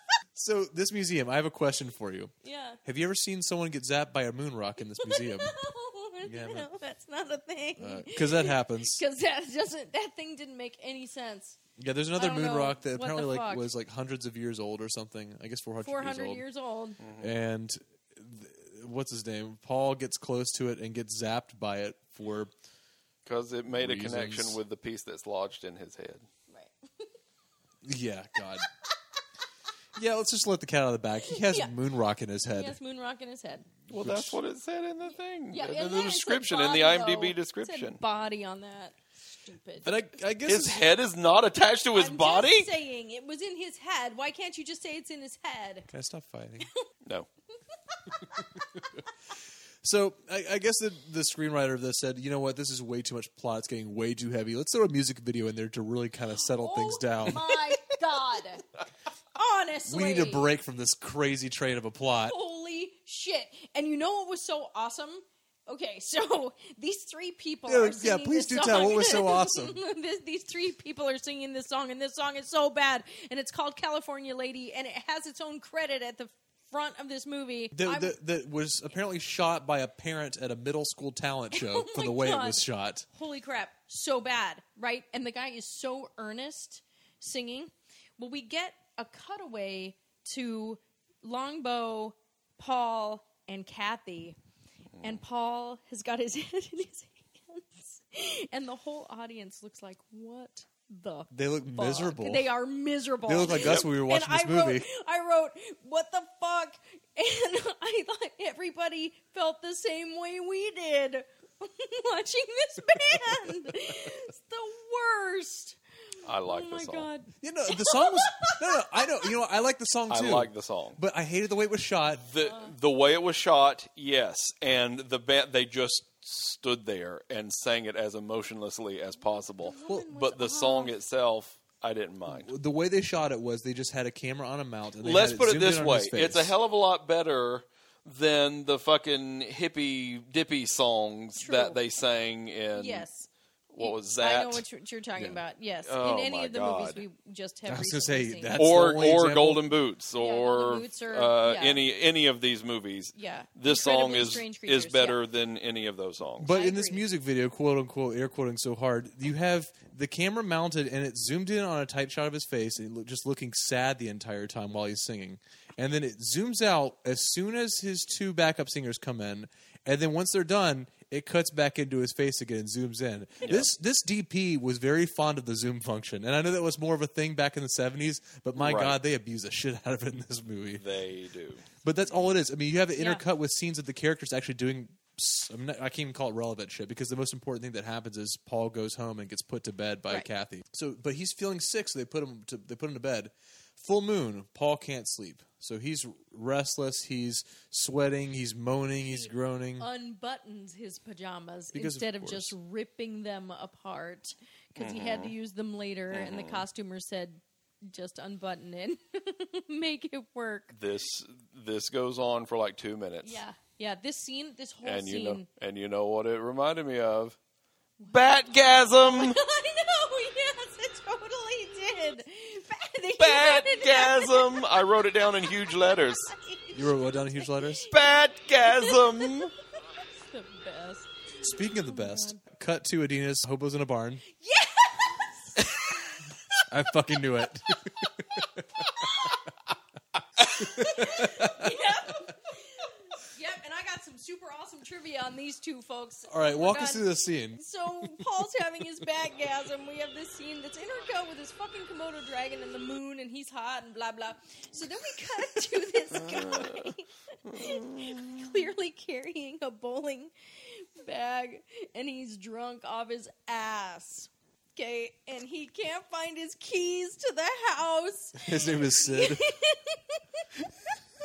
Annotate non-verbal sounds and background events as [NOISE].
so this museum, I have a question for you. yeah. Have you ever seen someone get zapped by a moon rock in this [LAUGHS] museum? No, Yeah, Oh, no, man. that's not a thing. Because Uh, that [LAUGHS] happens. Because that doesn't. That thing didn't make any sense. Yeah, there's another I don't moon know. rock that What the apparently like fuck? was like hundreds of years old or something. I guess 400, Four hundred years old. Mm. years old. And th- what's his name? Paul gets close to it and gets zapped by it for Because it made a Reasons. connection with the piece that's lodged in his head. Right. yeah, god. yeah, let's just let the cat out of the bag. He has Yeah. moon rock in his head. He has moon rock in his head. Well, that's what it said in the thing. Yeah, in and the then it said description, in the body, IMDb though. It said description. body on that. Stupid. But I, I guess His it's- head is not attached to his I'm body? Just saying it was in his head. Why can't you just say it's in his head? Can I stop fighting? No. [LAUGHS] so I, I guess the, the screenwriter of this said, you know what, this is way too much plot. It's getting way too heavy. Let's throw a music video in there to really kind of settle Oh, things down. My God. [LAUGHS] Honestly. We need a break from this crazy train of a plot. [LAUGHS] Holy shit. And you know what was so awesome? Okay, [LAUGHS] so these three people Yeah, are yeah, singing please this do song. [LAUGHS] tell what was so awesome. this, these three people are singing this song, and this song is so bad. And it's called California Lady, and it has its own credit at the front of this movie. I'm- That, that, that was apparently shot by a parent at a middle school talent show [LAUGHS] Oh for my the way God. it was shot. holy crap, so bad, right? And the guy is so earnest singing. Well, we get a cutaway to Longbow, Paul, and Kathy, and Paul has got his [LAUGHS] head in his hands, and the whole audience looks like, what the They look fuck? miserable. They are miserable. They look like us when we were watching and this I movie. Wrote, [LAUGHS] I wrote, "What the fuck?" [LAUGHS] And I thought everybody felt the same way we did [LAUGHS] watching this [LAUGHS] band. it's the worst. I like oh the my song. god! You know, the song was no, no. I know. You know, I like the song I too. like the song. but I hated the way it was shot. the the way it was shot, yes, and the band they just stood there and sang it as emotionlessly as possible. but the song itself, I didn't mind. The way they shot it was they just had a camera on a mount. And they Let's had put it zoomed in this on way: his face. it's a hell of a lot better than the fucking hippie dippy songs True. that they sang in Yes, what was I that? know what you're, you're talking about. Yes, Oh in any my of the God. movies we just have. I was gonna recently say, seen. that's- or the only or example. Golden Boots or, Golden Boots or- uh, yeah. any any of these movies. Yeah. This Incredibly song is Strange is Creatures, better yeah. than any of those songs. But I in this agree. music video, quote unquote, air quoting so hard, you have the camera mounted and it zoomed in on a tight shot of his face and he look, just looking sad the entire time while he's singing. And then it zooms out as soon as his two backup singers come in. And then once they're done, it cuts back into his face again and zooms in. This this DP was very fond of the zoom function. And I know that was more of a thing back in the 70s, but my Right. God, they abuse the shit out of it in this movie. they do. But that's all it is. I mean, you have it Yeah. intercut with scenes of the characters actually doing. s- I'm not, I can't even call it relevant shit because the most important thing that happens is Paul goes home and gets put to bed by Right. Kathy. So, but he's feeling sick, so they put him to they put him to bed. Full moon, Paul can't sleep, so he's restless. He's sweating. He's moaning. He's groaning. Uh, unbuttons his pajamas Because of instead of, course. just ripping them apart because he had to use them later, and the costumer said, "Just unbutton it, make it [LAUGHS] work." This this goes on for like two minutes. Yeah, yeah. This scene, this whole and you scene. [LAUGHS] know and you know what it reminded me of [LAUGHS] batgasm I know. Yes, it totally did. They wanted [LAUGHS] batgasm i wrote it down in huge letters everybody- You wrote what down in huge [LAUGHS] letters. batgasm It's the best. Speaking of the best, cut to Adina's hobos in a barn. Yes. [LAUGHS] I fucking knew [LAUGHS] it. [LAUGHS] yep. Yep. And I got some super awesome trivia on these two folks. All right, We're walk us done. through this scene. So Paul's having his backgasm. We have this scene that's intercut with his fucking Komodo dragon and the moon, and he's hot and blah blah. So then we cut to this [LAUGHS] guy [LAUGHS] clearly carrying a bowling bag, and he's drunk off his ass. Okay, and he can't [LAUGHS] find his keys to the house. [LAUGHS] His name is Sid.